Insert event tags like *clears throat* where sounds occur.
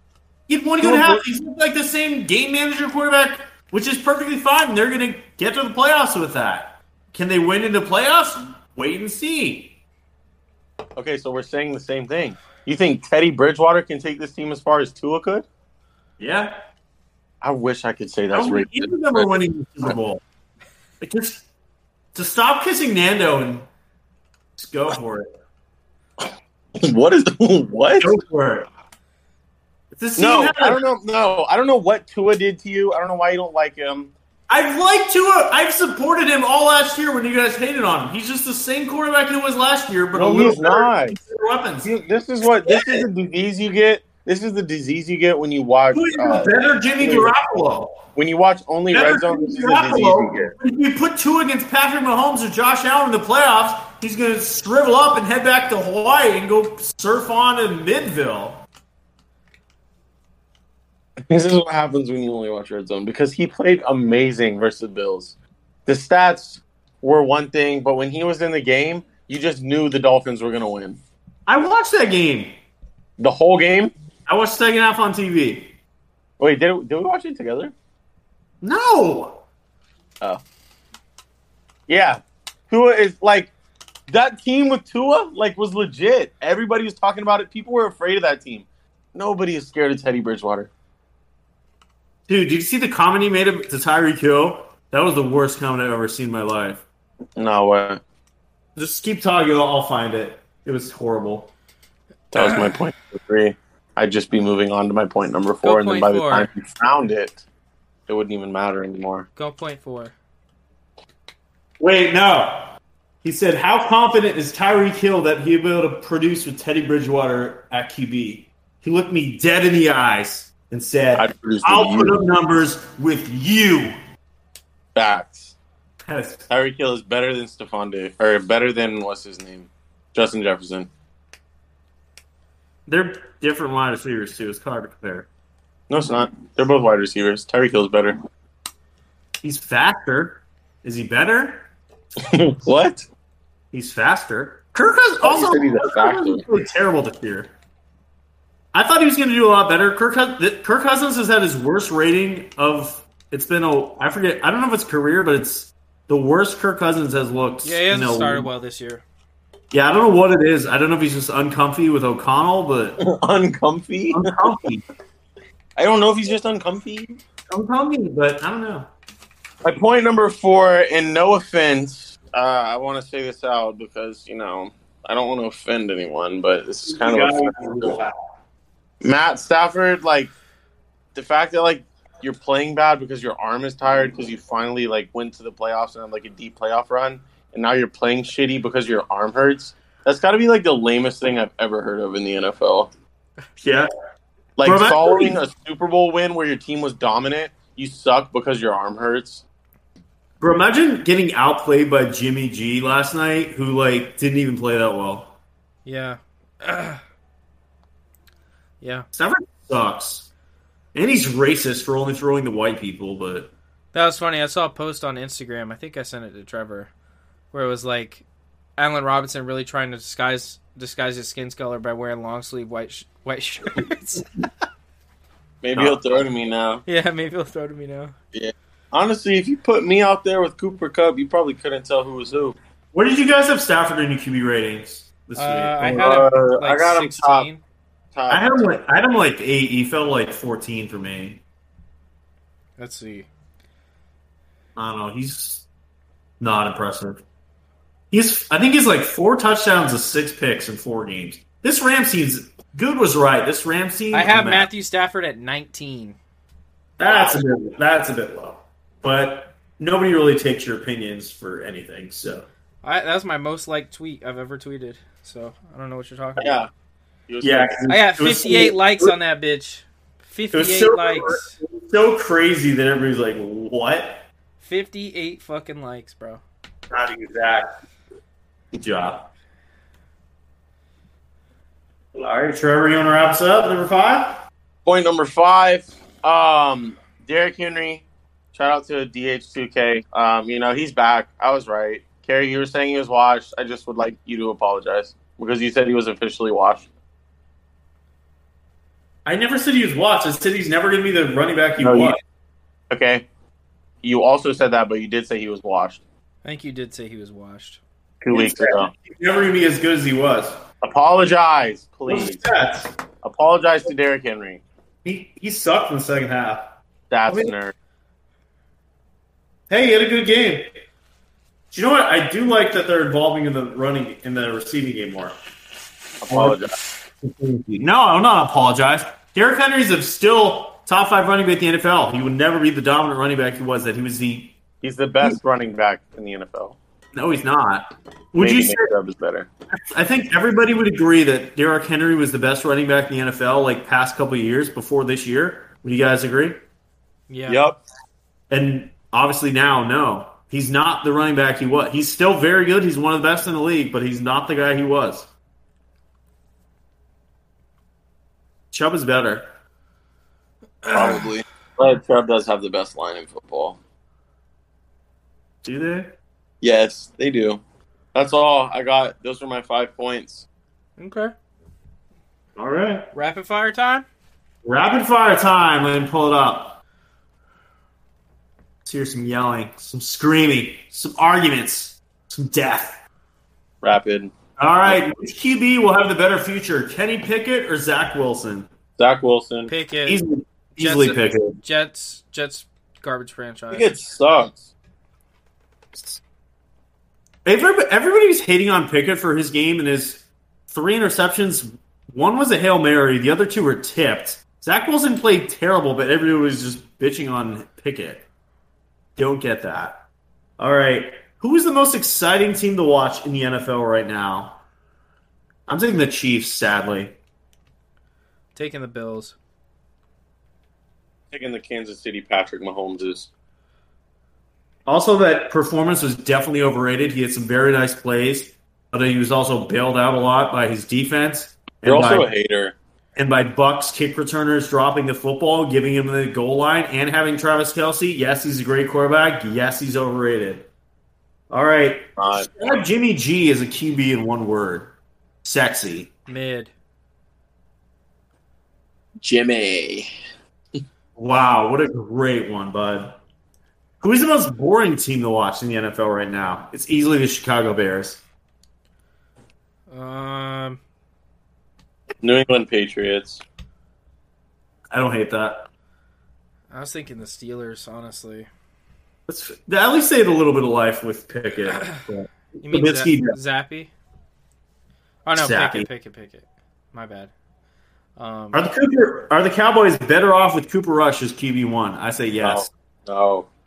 He had one good Tua half. moves- He's like the same game manager quarterback, which is perfectly fine. and They're going to get to the playoffs with that. Can they win in the playoffs? Wait and see. Okay, so we're saying the same thing. You think Teddy Bridgewater can take this team as far as Tua could? Yeah, I wish I could say I that's don't think racist. either of them are winning the Super Bowl. But just to stop kissing Nando and just go for it. *laughs* What is *laughs* what? Go for it. If this team No, had a- I don't know. No, I don't know what Tua did to you. I don't know why you don't like him. I've liked Tua. I've supported him all last year when you guys hated on him. He's just the same quarterback he was last year, but No, a little he's not. better weapons. You- This is what this is the disease you get. This is the disease you get when you watch Who is uh, a better Jimmy wait. Garoppolo? when you watch only Better red zone. This Jimmy is the disease you get. Garoppolo. If you put two against Patrick Mahomes or Josh Allen in the playoffs, he's going to shrivel up and head back to Hawaii and go surf on in Midville. This is what happens when you only watch Red Zone because he played amazing versus the Bills. The stats were one thing, but when he was in the game, you just knew the Dolphins were going to win. I watched that game. The whole game? I watched the second half on TV. Wait, did, did we watch it together? No. Yeah. Tua is like that team with Tua like was legit. Everybody was talking about it. People were afraid of that team. Nobody is scared of Teddy Bridgewater. Dude, did you see the comment he made to Tyreek Hill? That was the worst comment I've ever seen in my life. No, uh, Just keep talking. I'll I'll find it. It was horrible. that *sighs* was my point number three. I'd just be moving on to my point number Go four, and then point by four. the time you found it, it wouldn't even matter anymore. Go point four. Wait, no. He said, "How confident is Tyreek Hill that he'll be able to produce with Teddy Bridgewater at QB?" He looked me dead in the eyes and said, I'd produce the "I'll put year. up numbers with you." Facts. That's- Tyreek Hill is better than Stephon Diggs, or better than what's his name, Justin Jefferson. They're different wide receivers too. It's hard to compare. No, it's not. They're both wide receivers. Tyreek Hill's better. *laughs* He's faster. Is he better? what? *laughs* He's faster. Kirk has also said he's a Kirk Cousins factor. was really terrible this year. I thought he was going to do a lot better. Kirk, Cous- th- Kirk Cousins has had his worst rating of it's been a I forget I don't know if it's career, but it's the worst Kirk Cousins has looked. Yeah, he hasn't in a- started well this year. Yeah, I don't know what *laughs* it is. I don't know if he's just uncomfy with O'Connell, but Uncomfy. uncomfy. I don't know if he's just uncomfy. I'm comfy, but I don't know. My point number four, and no offense, uh, I want to say this out because you know I don't want to offend anyone, but this is kind of offensive. *laughs* Matt Stafford. Like the fact that like you're playing bad because your arm is tired because you finally like went to the playoffs and had like a deep playoff run, and now you're playing shitty because your arm hurts. That's got to be like the lamest thing I've ever heard of in the NFL. Yeah. Like Bro, that- following a Super Bowl win where your team was dominant, you suck because your arm hurts. Bro, imagine getting outplayed by Jimmy G last night, who like didn't even play that well. Yeah. *clears throat* Ugh. Yeah. Stafford sucks, and he's racist for only throwing to white people. But That was funny. I saw a post on Instagram. I think I sent it to Trevor, where it was like Allen Robinson really trying to disguise disguise his skin color by wearing long sleeve white sh- white *laughs* shirts. Maybe No. he'll throw to me now. yeah, maybe he'll throw to me now. Honestly, if you put me out there with Cooper Cup, you probably couldn't tell who was who. where did you guys have Stafford in your QB ratings this Uh, week? I had Uh, him like I got him top. 16. Top. I had him like I had him like eight. He fell like fourteen for me. Let's see. I don't know. He's not impressive. He's I think he's like four touchdowns and six picks in four games. This Rams team's good was right. This Rams team. I have I'm out. Matthew Stafford at 19. That's a bit that's a bit low. But nobody really takes your opinions for anything. So I, that was my most liked tweet I've ever tweeted. So I don't know what you're talking about. yeah. He was like- I got it was- 58 likes it was- on that bitch. It 58 was so, likes. it was so crazy that everybody's like, "What? 58 fucking likes, bro. Not exact." Good job. Well, All right, Trevor, you want to wrap us up? Number five. Point number five, um, Derrick Henry. Shout out to DH2K. Um, you know, he's back. I was right. Kerry, you were saying he was washed. I just would like you to apologize because you said he was officially washed. I never said he was watched. I said he's never going to be the running back he No, you- was. Okay. You also said that, but you did say he was washed I think you did say he was washed. two weeks ago. He's never going to be as good as he was. Apologize, Those please. stats. Apologize to Derrick Henry. He he sucked in the second half. That's I a mean- nerd. Hey, he had a good game. Do you know what? I do like that they're involving in the running in the receiving game more. Apologize. No, I'm not apologize. Derrick Henry's of still top five running back in the NFL. He would never be the dominant running back he was. That he was the He's the best running back in the NFL. no, he's not. Would you Maybe say? Nick Chubb is better? I think everybody would agree that Derrick Henry was the best running back in the NFL like past couple of years before this year. Would you guys agree? Yeah. *sighs* Yep. And obviously now, no, he's not the running back he was. He's still very good. He's one of the best in the league, but he's not the guy he was. Chubb is better. Probably. But Chubb does have the best line in football. Do they? Yes, they do. That's all I got. Those were my five points. Okay. All right. Rapid fire time? Rapid fire time. Let me pull it up. Let's hear some yelling, some screaming, some arguments, some death. Rapid. All right. Which QB will have the better future, Kenny Pickett or Zach Wilson? Zach Wilson. Pick it. Easily, easily Jets- Pickett. Jets Jets garbage franchise. Pickett sucks. Everybody, everybody was hating on Pickett for his game and his three interceptions. One was a hail mary. The other two were tipped. Zach Wilson played terrible, but everybody was just bitching on Pickett. Don't get that. All right, who is the most exciting team to watch in the NFL right now? I'm taking the Chiefs. Sadly, Taking the Bills. Taking the Kansas City Patrick Mahomes is. also that performance was definitely overrated. He had some very nice plays, but he was also bailed out a lot by his defense. and You're also by- a hater. and by Bucks kick returners dropping the football, giving him the goal line, and having Travis Kelsey. Yes, he's a great quarterback. Yes, he's overrated. All right. Not. Describe Jimmy G is a QB in one word. Sexy. Mid. Jimmy. Wow, what a great one, bud. Who is the most boring team to watch in the NFL right now? It's easily the Chicago Bears. Um New England Patriots. I don't hate that. I was thinking the Steelers, honestly. *clears throat* Let's at least save a little bit of life with Pickett. But You mean Trubisky, Zap- Zappy? Oh no, Zappy. Pickett, Pickett, Pickett. My bad. Um, Are the Cooper are the Cowboys better off with Cooper Rush as QB one? I say yes. No.